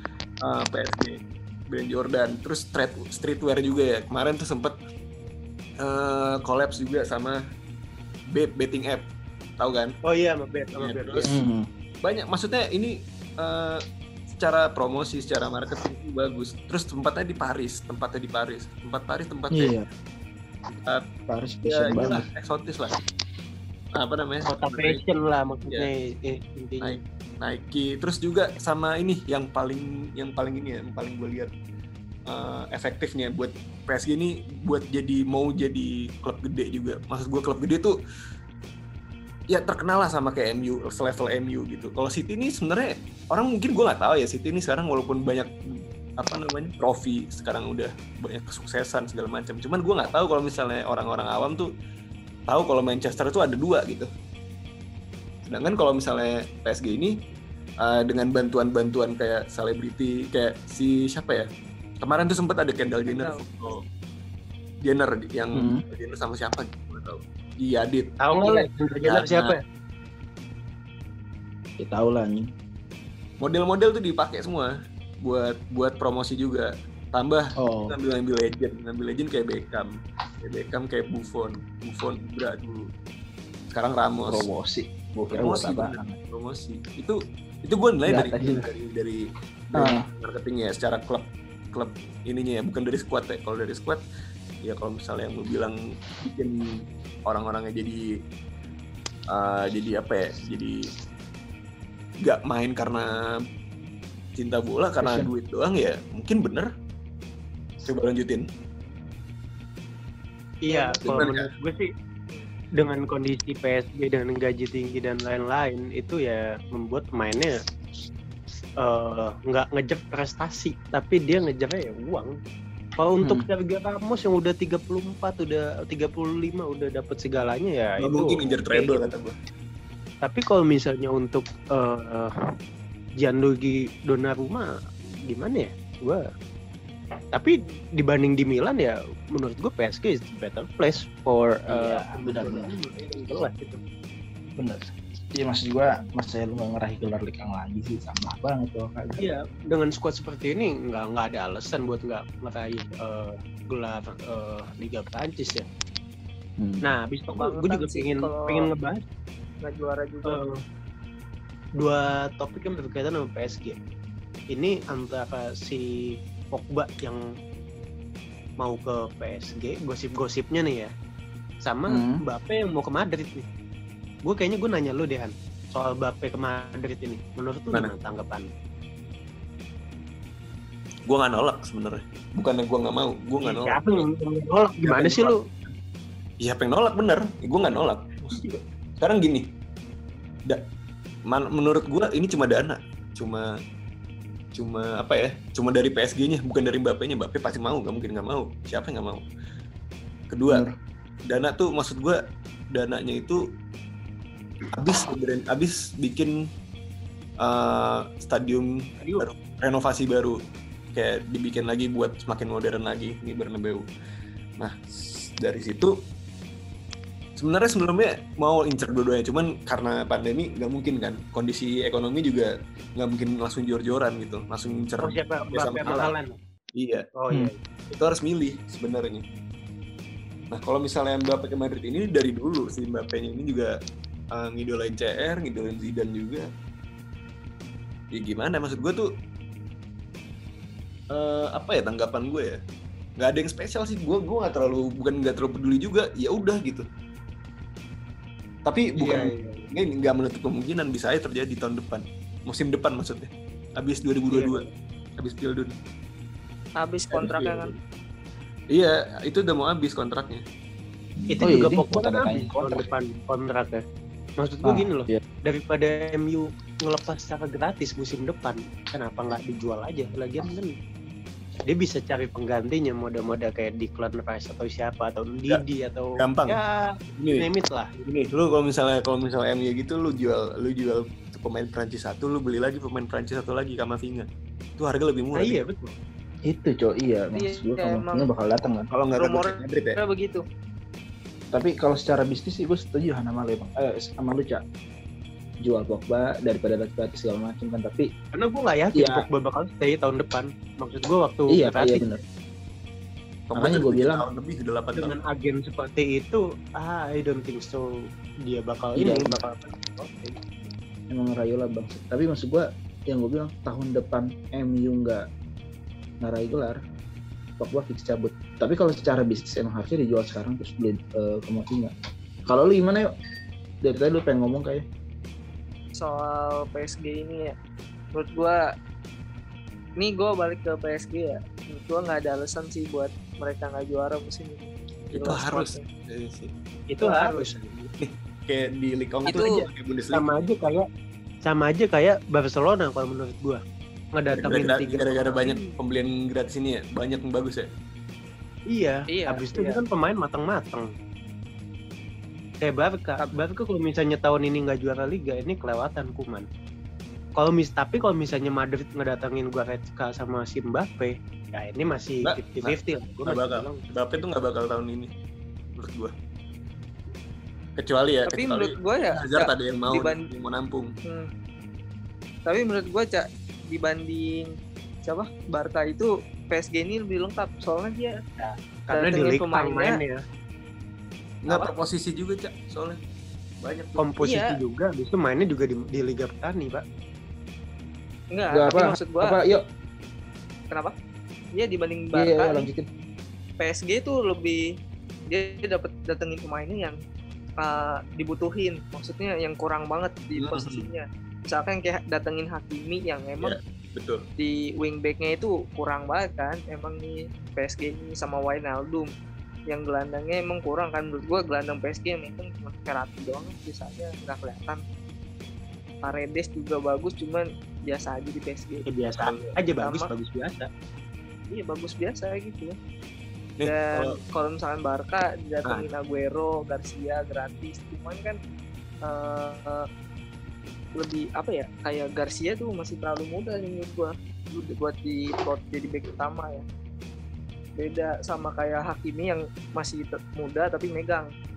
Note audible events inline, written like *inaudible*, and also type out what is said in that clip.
uh, PSG brand Jordan. Terus street streetwear juga ya. Kemarin tuh sempet uh, collabs juga sama Babe betting app. Tahu kan? Oh iya sama Bet sama Iya, Bet terus- Hmm. Banyak maksudnya ini uh, secara promosi, secara marketing itu bagus. Terus tempatnya di Paris, tempatnya di Paris. Tempat Paris tempatnya Iya. Tempat Paris ya banget. eksotis lah apa namanya Kota fashion lah maksudnya Iya. i- intinya. Nike. Terus juga sama ini yang paling yang paling ini ya yang paling gue lihat eh, efektifnya buat PSG ini buat jadi mau jadi klub gede juga. Maksud gue klub gede tuh ya terkenal lah sama kayak MU selevel MU gitu. Kalau City ini sebenarnya orang mungkin gue nggak tahu ya City ini sekarang walaupun banyak apa namanya trofi sekarang udah banyak kesuksesan segala macam. Cuman gue nggak tahu kalau misalnya orang-orang awam tuh tahu kalau Manchester itu ada dua gitu sedangkan kalau misalnya PSG ini uh, dengan bantuan-bantuan kayak selebriti kayak si siapa ya? Kemarin tuh sempat ada Kendall Jenner. Foto Jenner yang Hmm. Jenner sama siapa gitu nggak tahu. Iya Adit. Tahu nggak lah Kendall Jenner Nah, siapa ya? Ya tahu lah anjing. model-model tuh dipakai semua buat buat promosi juga. Tambah Oh. ngambil ngambil legend ngambil legend kayak Beckham. Kayak Beckham kayak Buffon. Buffon Ibra dulu. Sekarang Ramos. Promosi. Gue kira apa? bener. promosi. Itu itu gue nilai Nggak, dari, dari dari dari marketingnya secara klub klub ininya ya bukan dari squad ya. Kalau dari squad ya kalau misalnya yang lu bilang bikin orang-orangnya jadi uh, jadi apa ya jadi nggak main karena cinta bola karena duit doang ya mungkin bener. Coba lanjutin. Iya, kalau menurut gue sih dengan kondisi PSG dengan gaji tinggi dan lain-lain itu ya membuat pemainnya eh, nggak ngejar prestasi, tapi dia ngejarnya ya uang. Kalau untuk Hmm. Sergio Ramos yang udah 34, udah 35 udah dapat segalanya ya nggak itu mungkin ngejar treble kata gue Tapi kalau misalnya untuk eh, Gianluigi Donnarumma gimana ya? Gua tapi dibanding di Milan ya menurut gue PSG is the better place for Iya, uh, benar-benar. jelas gitu. Bener. Iya maksud gua masa lu nggak ngeraih gelar Liga lagi sih sama banget tuh kagak. Iya, dengan squad seperti ini nggak nggak ada alasan buat nggak meraih uh, gelar uh, Liga Prancis ya. Hmm. Nah, habis itu gue juga sih pengen pengen ngebahas nggak juara juga uh, dua topik yang berkaitan sama PSG. Ini antara si Pogba yang mau ke PSG gosip-gosipnya nih ya. Sama Hmm. Mbappe yang mau ke Madrid nih. Gue kayaknya gue nanya lu deh Han soal Mbappe ke Madrid ini. Menurut lu Mana? gimana tanggapan? Gue nggak nolak sebenarnya. Bukannya gue nggak mau gue nggak nolak. siapa yang nolak? Gimana yang sih lu? Iya pengen nolak? Bener, gue nggak nolak. Sekarang gini, da, man- menurut gue ini cuma dana, cuma cuma apa ya, cuma dari PSG-nya, bukan dari Mbappe-nya. Mbappe pasti mau, nggak mungkin nggak mau. Siapa yang nggak mau? Kedua, Bener. dana tuh maksud gue dananya itu habis habis bikin uh, stadium baru, renovasi baru kayak dibikin lagi buat semakin modern lagi di Bernabeu. Nah dari situ sebenarnya sebelumnya mau incer dua-duanya, cuman karena pandemi nggak mungkin kan, kondisi ekonomi juga nggak mungkin langsung jor-joran gitu, langsung incer. oh, siapa Mbappe mahalan Iya, oh iya itu harus milih sebenarnya. Nah kalau misalnya Mbappe ke Madrid ini dari dulu si Mbappe-nya ini juga uh, ngidolain CR, ngidolain Zidane juga. Ya gimana maksud gue tuh eh, apa ya tanggapan gue ya? Nggak ada yang spesial sih. Gue gue nggak terlalu bukan nggak terlalu peduli juga. Ya udah gitu. Tapi bukan Iya, iya. ini nggak menutup kemungkinan bisa aja terjadi tahun depan, musim depan maksudnya. Habis 2022, habis Piala Dunia. habis kontraknya kan Iya, itu udah mau habis kontraknya. itu Oh iya, juga habis tahun kontrak. depan kontraknya maksud gue Ah, gini loh iya. daripada MU ngelepas secara gratis musim depan kenapa nggak dijual aja lagian kan dia bisa cari penggantinya moda-moda kayak Declan Rice atau siapa atau Didi atau Gampang. ya Gini, name it lah gini, lu kalau misalnya kalau misalnya MU gitu lu jual lu jual pemain Prancis satu, lu beli lagi pemain Prancis satu lagi Kamavinga. Itu harga lebih nah, murah. iya nih. betul itu cok iya Iya, maksud gue kalau emang. ini bakal datang kan Kalau nggak Rumor- Madrid ya. Begitu tapi kalau secara bisnis sih gue setuju sama lu bang eh, sama lu cak jual Pogba daripada gratis segala macam kan tapi karena gue nggak yakin Iya. Pogba bakal stay tahun depan. Maksud gue waktu iya iya gratis bener. Pogba Makanya tujuh bilang- tahun lebih udah 8 tahun. dengan agen seperti itu ah I don't think so dia bakal Iya. ini bakal oke. emang Rayola bang tapi maksud gue yang gue bilang tahun depan MU nggak ngarai gelar Pogba fix cabut. Tapi kalau secara bisnis emang harusnya dijual sekarang terus beli uh, Kamavinga kalau lu gimana yuk? Dari tadi lu pengen ngomong kayak soal PSG ini ya menurut gua ini gua balik ke PSG ya menurut gua nggak ada alasan sih buat mereka nggak juara musim ini Itu Jelas harus. Iya sih. itu harus *laughs* Kayak di Liga Itu aja. kayak Bundesliga. sama aja kayak sama aja kayak Barcelona kalau menurut gua ngedatengin Gara-gara tiga gara-gara banyak pembelian gratis ini ya, banyak yang bagus ya. iya Iya, habis itu iya. kan pemain matang-matang kayak Barca Barca kalau misalnya tahun ini nggak juara Liga ini kelewatan kuman kalau mis tapi kalau misalnya Madrid ngedatengin Goretzka sama si Mbappe ya ini masih Nggak, 50-50 lah Gua Nggak bakal. bilang, Mbappe tuh nggak bakal tahun ini menurut gua. Kecuali ya, tapi kecuali menurut gua ya Hazard Cak, ada yang mau diban- yang mau nampung. hmm. tapi menurut gua cak dibanding siapa Barca itu PSG ini lebih lengkap soalnya dia karena di Liga pemainnya. mainnya Nggak Apa? per posisi juga, Cak, soalnya. Banyak tuh. komposisi Iya. juga itu mainnya juga di, di Liga Petani pak enggak Nggak tapi apa, maksud gua apa yuk kenapa dia dibanding iya Barca iya, lanjutin PSG itu lebih dia dapat datengin pemainnya yang uh, dibutuhin maksudnya yang kurang banget di Mhm. posisinya misalkan kayak datengin Hakimi yang emang Betul. di wingbacknya itu kurang banget kan emang nih PSG ini sama Wijnaldum yang gelandangnya emang kurang kan. Menurut gua gelandang PSG yang itu cuma Verratti doang sisanya nggak kelihatan. Paredes juga bagus cuman biasa aja di PSG ya biasa aja bagus Sama. bagus biasa. Iya bagus biasa gitu. Nih, dan kalau- kalau misalkan Barca didatengin Aguero, Garcia gratis, cuman kan eh, eh, lebih apa ya kayak Garcia tuh masih terlalu muda nih menurut gua. Buat di plot jadi back utama ya beda sama kayak Hakimi yang masih muda tapi megang